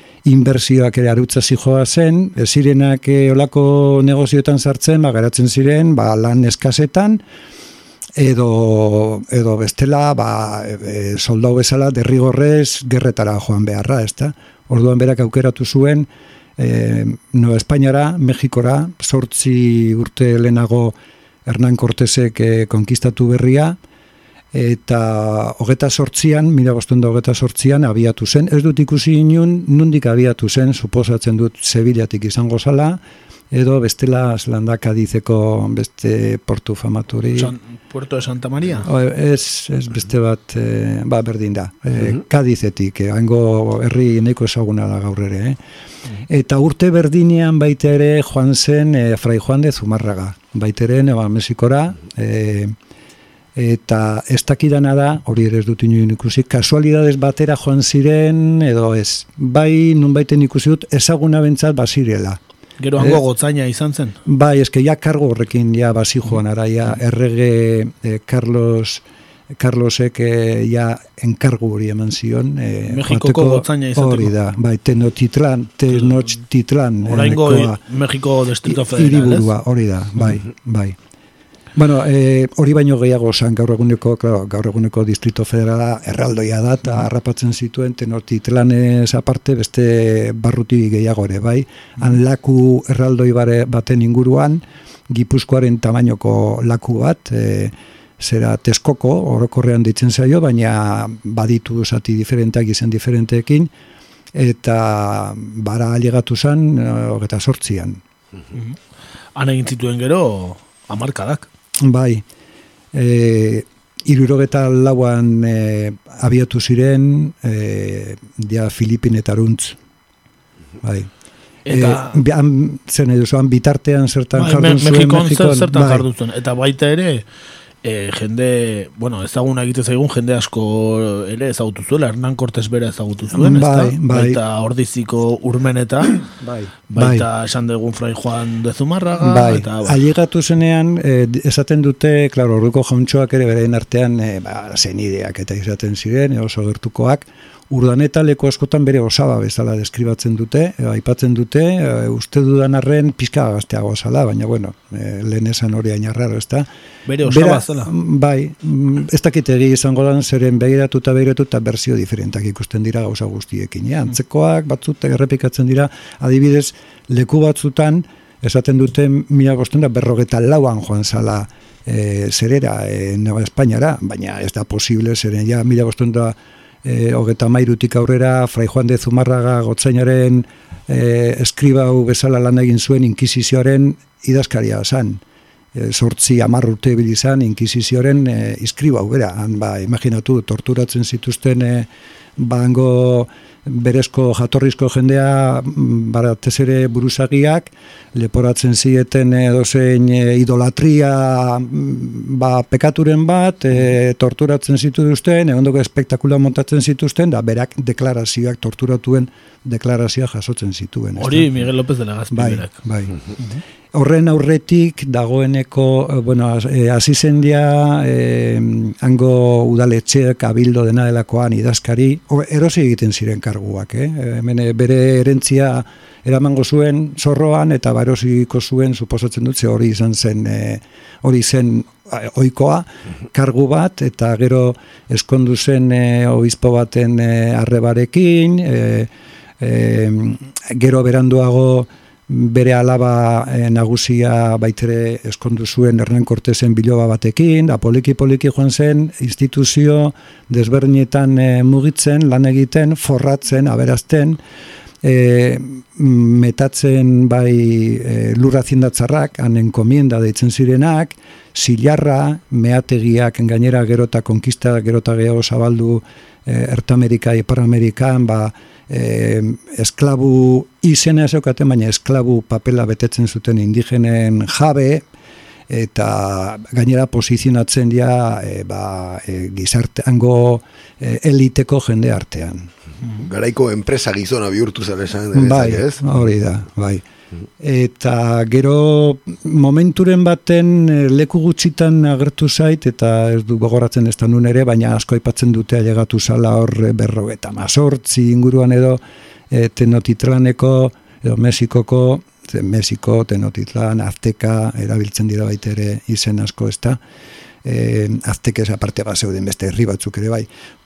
inbertsioak ere arutza zijoa zen, zirenak e, olako negozioetan sartzen, ba, geratzen ziren, ba, lan eskasetan, edo, edo bestela, ba, e, soldau bezala, derrigorrez, gerretara joan beharra, ezta? Orduan berak aukeratu zuen, e, Nueva Espainiara, Mexikora, sortzi urte lehenago Hernán Cortesek e, konkistatu berria, eta hogeta sortzian, mila bostuen da hogeta sortzian, abiatu zen. Ez dut ikusi inun, nundik abiatu zen, suposatzen dut Sevillatik izango zala, edo bestela Zelandak adizeko beste portu famaturi. San, Puerto de Santa Maria? O, ez, ez beste bat, e, ba, berdin da. E, Kadizetik, e, hango herri neko ezaguna da gaur ere. Eh? Eta urte berdinean baita ere joan zen e, Fray Juan de Zumarraga. Baita ere, neba, Mexikora, e, eta ez dakidana da, hori ere ez dut inoen ikusi, kasualidades batera joan ziren, edo ez, bai nun baiten ikusi dut, ezaguna bentsat basirela. Gero hango eh? gotzaina izan zen? Bai, eske ja kargo horrekin ja basi joan ara, ja errege eh, Carlos... Carlosek eh, ja enkargu hori eman zion. Eh, Mexikoko gotzaina izateko. Hori da, bai, Tenochtitlan, Tenochtitlan. Horaingo Mexiko Distrito Federal, Iriburua, hori da, bai, bai. Bueno, e, hori baino gehiago zan gaur eguneko, claro, gaur eguneko distrito federala erraldoia da, eta harrapatzen zituen tenorti tlanez aparte beste barruti gehiago ere, bai? Han laku erraldoi bare baten inguruan, gipuzkoaren tamainoko laku bat, e, zera teskoko, orokorrean ditzen zaio, baina baditu zati diferenteak izan diferenteekin, eta bara alegatu zen, hogeta sortzian. Han egin zituen gero, amarkadak. Bai, e, irurogeta lauan e, abiatu ziren, e, dia Filipinetaruntz. Bai. Eta... E, han, zen edo, bitartean zertan bai, jardun zuen Mexikon. Zertan bai. jardun zuen. Eta baita ere, e, jende, bueno, ezaguna egite zaigun jende asko ere ezagutu zuela, Hernán Cortés bera ezagutu zuen, bai, ezta? Bai. Baita ordiziko urmeneta, bai. baita bai. esan dugun Fray Juan de Zumarraga, bai. eta... Bai. Aligatu zenean, eh, esaten dute, klaro, horreko jauntxoak ere beren artean, eh, ba, zenideak eta izaten ziren, oso gertukoak, urdaneta leku askotan bere osaba bezala deskribatzen dute, e, aipatzen dute, e, uste dudan arren pizka gazteago zala, baina bueno, e, lehen esan hori ainarraro, ez da? Bere osaba zela? Bai, mm, ez dakit egi izango lan zeren begiratu eta begiratu eta berzio diferentak ikusten dira gauza guztiekin. Ja? Antzekoak batzut errepikatzen dira, adibidez, leku batzutan, esaten dute mila bosten da berrogeta lauan joan zala e, zerera e, Neva Espainiara, baina ez da posible zeren ja mila bosten da e, hogeta mairutik aurrera, Fray Juan de Zumarraga gotzainaren e, eskribau bezala lan egin zuen inkisizioaren idazkaria zan. E, sortzi amarrute bilizan inkisizioaren e, iskribau, bera, han ba, imaginatu, torturatzen zituzten e, bango berezko jatorrizko jendea mm, baratez ere buruzagiak leporatzen zieten edozein e, idolatria mm, ba, pekaturen bat e, torturatzen zituzten egondoko espektakula montatzen zituzten da berak deklarazioak torturatuen deklarazioa jasotzen zituen hori Miguel López de Legazpi bai, bai. Mhm. Horren aurretik dagoeneko, eh, bueno, hasi zen dia eh, hango udaletxeak abildo dena delakoan idazkari, erosi egiten ziren karguak, eh? Hemen bere erentzia eramango zuen zorroan eta barosiko zuen suposatzen dut hori izan zen hori zen ohikoa kargu bat eta gero eskondu zen e, obispo baten e, arrebarekin e, gero beranduago bere alaba e, nagusia baitere eskondu zuen Hernán Cortesen biloba batekin, da poliki joan zen instituzio desberdinetan e, mugitzen, lan egiten, forratzen, aberazten, e, metatzen bai e, lurra zindatzarrak, hanen komienda deitzen zirenak, zilarra, meategiak gainera gerota konkista gerota gehiago zabaldu e, Ertamerika, Ipar Amerikan, ba, e, esklabu izena esokaten, baina esklabu papela betetzen zuten indigenen jabe, eta gainera posizionatzen dira e, ba, e, gizarteango e, eliteko jende artean. Garaiko enpresa gizona bihurtu zara esan, bai, ez? Hori da, bai. Eta gero momenturen baten eh, leku gutxitan agertu zait eta ez du gogoratzen ez da nun ere, baina asko aipatzen dute ailegatu zala hor berro eta mazortzi inguruan edo e, tenotitlaneko edo Mexikoko Mexiko, tenotitlan, azteka erabiltzen dira baita ere izen asko ez da e, azteke aparte bat zeuden beste herri batzuk ere bai